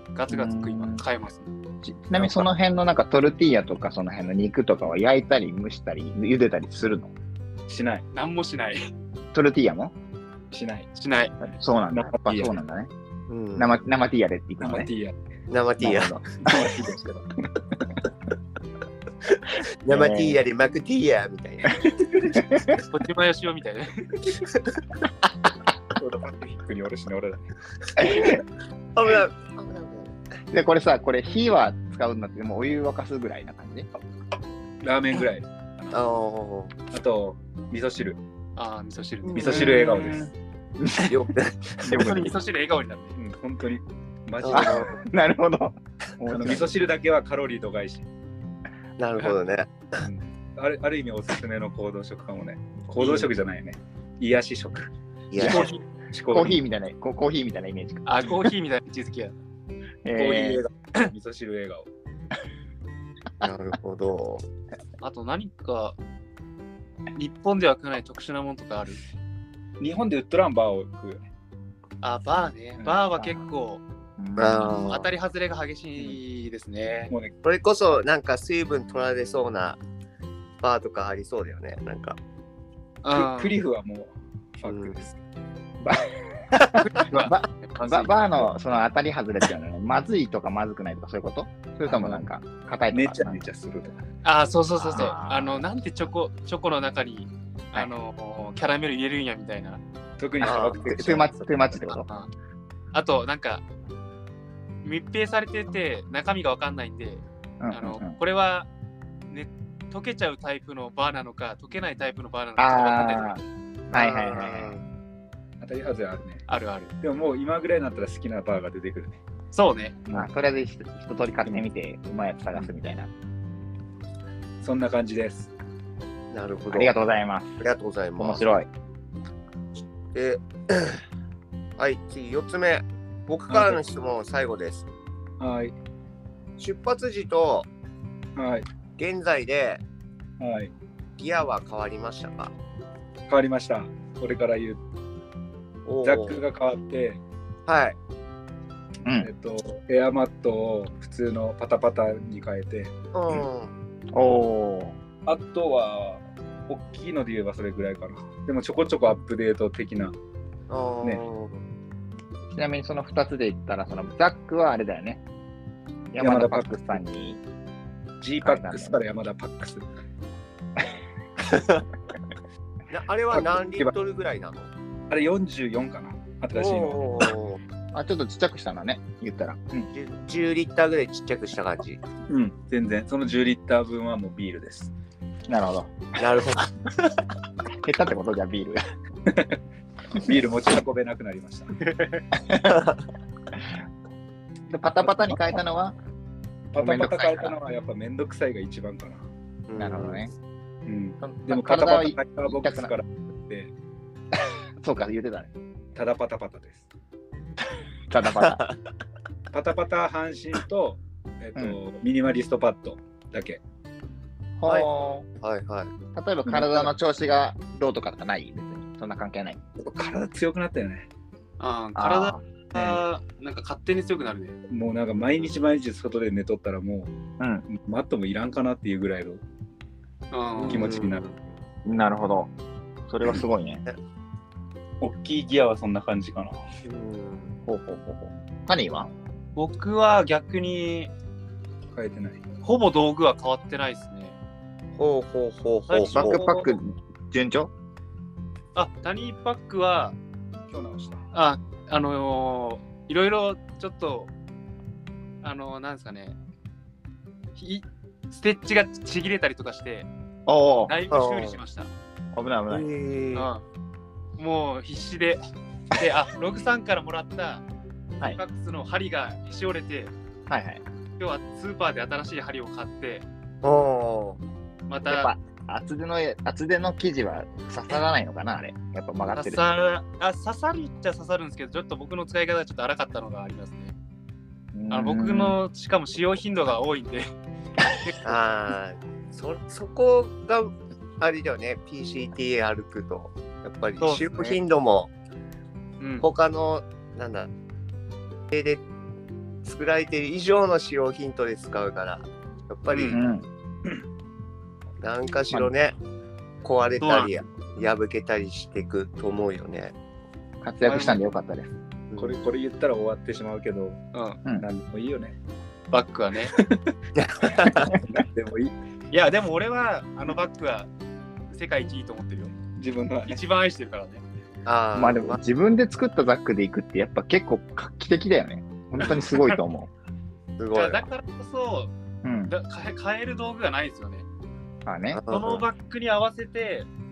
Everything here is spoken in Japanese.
ガツガツ食いまうん買えます、ね、ちちなみにその辺のなんかトルティーヤとかその辺の肉とかは焼いたり蒸したり茹でたりするのしない。何もしないトルティーヤもしない。しないそうなんだ。やっぱ生ティーヤそうなんだね。うん生生ティーヤでっていくの生ねテ。ィーヤ。生ティーヤな。るほど生ティーヤですけど。生ティーヤで巻くティーヤみたいな。こっちまよしおみたいなひっくりおるしね、俺ら。危ない。で、これさ、これ火は使うんだって、もうお湯沸かすぐらいな感じ ラーメンぐらい。あーあと、味噌汁。ああ味噌汁うんね味噌汁笑顔です。よくない本当に味噌汁笑顔になるねうん、本当に。マジで。ああなるほ ど。の味噌汁だけはカロリー度外視。ーなるほどね。あるある意味おすすめの行動食かもね。行動食じゃないよね。癒し食。いや、コーヒー思考コーヒーみたいな、ココーヒーみたいなイメージか。あコーヒーみたいな位置づけやえコーヒーー笑顔。味噌汁笑顔。なるほど。あと何か日本では食わない特殊なものとかある日本でウッドランバーを食うよね。あバーねうんバーは結構まあー当たり外れが激しいですね、もうね、これこそなんか水分取られそうなバーとかありそうだよね。なんか。うんククリフはもう、ファックです。ばばバーのその当たり外れっていうのは、まずいとかまずくないとかそういうことそれともなんか、硬いとか。めちゃめちゃするとか。あーそうそうそうそうああーのなんでチョコチョコの中にはいあのキャラメル入れるんやみたいな特にあー砂漠トゥ的ーマッチ、トゥーマッチってことああとなんか密閉されてて中身がわかんないんで、うんうんあうのんこれは、ね、溶けちゃうタイプのバーなのか溶けないタイプのバーなのかわかんないああ、はいはいはいはい。当たり外れあるね。あるあるでももう今ぐらいになったら好きなバーが出てくるね。そうねまあ、とりあえず一一通り買ってみて、うまいやつ探すみたいな。そんな感じです。い。なるほど。ありがとうございます。ありがとうございます。面白い。で はい、次4つ目。僕からの質問、最後です。はい。出発時とはい。現在ではい。ギアは変わりましたか変わりました。これから言う。おーザックが変わって、はい。うえっん。と、エアマットを普通のパタパタに変えて、うん。おおあとは、大きいので言えばそれぐらいかな。でもちょこちょこアップデート的な。うんねー。ちなみにその2つで言ったら、そのザックはあれだよね。山山田田パッパッククススさんに。 G パックスから山田パックス。なあれは何リットルぐらいなのあれ44かな新しいの。おーあ、ちょっとちっちゃくしたんだね、言ったら。うん。 10 10リッターぐらいちっちゃくした感じ。うん、全然。その10リッター分はもうビール です。なるほど。なるほど。減ったってことじゃあビール。ビール持ち運べなくなりました。で、パタパタに変えたのは、パタパタ変えたのはやっぱめんどくさいが一番かな。うん なるほどね。。うん。ででももパタ体パはタ変えたボックスからで、そうか、言ってたね。ただパタパタです。ただ パタ。パタパタ半身と、えっと、うミニマリストパッドだけ。はいほはいはい。ー例えば体の調子がどうとかとかない別に。そんな関係ない。やっぱ体強くなったよね。あーあ体がなんか勝手に強くなるねもうなんか毎日毎日外で寝とったらもー。うマットもいらんかなっていうぐらいの。うん気持ちになるうん。なるほど。それはすごいね。大きいギアはそんな感じかな。うんほうほうほうほう。ハニーは僕は逆に変えてない。ほぼ道具は変わってないですねほうほうほうほうバほッうクパック順調あタニーパックは今日直した。あ、あのーいろいろちょっと、あのーなんですかね、ひステッチがちぎれたりとかして、おおだいぶ修理しました。危ないえ危なーい。うんもう必死で。で、あ、ログさんからもらった、はいパックスの針がしおれて、はいはい。今日はスーパーで新しい針を買って、おまやったぱ、厚手の、厚手の生地は刺さらないのかな、あれ。やっぱ曲がって刺る。さるあ刺さるっちゃ刺さるんですけど、ちょっと僕の使い方がちょっと荒かったのがありますね。あの僕のしかも使用頻度が多いんで、ああそそこがあれだよね PCTA 歩くとやっぱりそうっす使ね用頻度もうん他の、なんだ家で作られている以上の使用頻度で使うからやっぱうりん。うん何かしらね、壊れたり破けたりしていくと思うよね。活躍したんでよかったです。うんこれ これ言ったら終わってしまうけど、うんなんでもいいよ ね。バッグはね。なんでもいい。いや、でも俺はあのバッグは世界一いいと思ってるよ。自分のはね。一番愛してるからね。あーまあでも、自分で作ったザックで行くって、やっぱ結構画期的だよね。本当にすごいと思すじごゃいあ。だからこそう。 うん。だ買え、買える道具がないですよね。まあね。そのバッグに合わせて、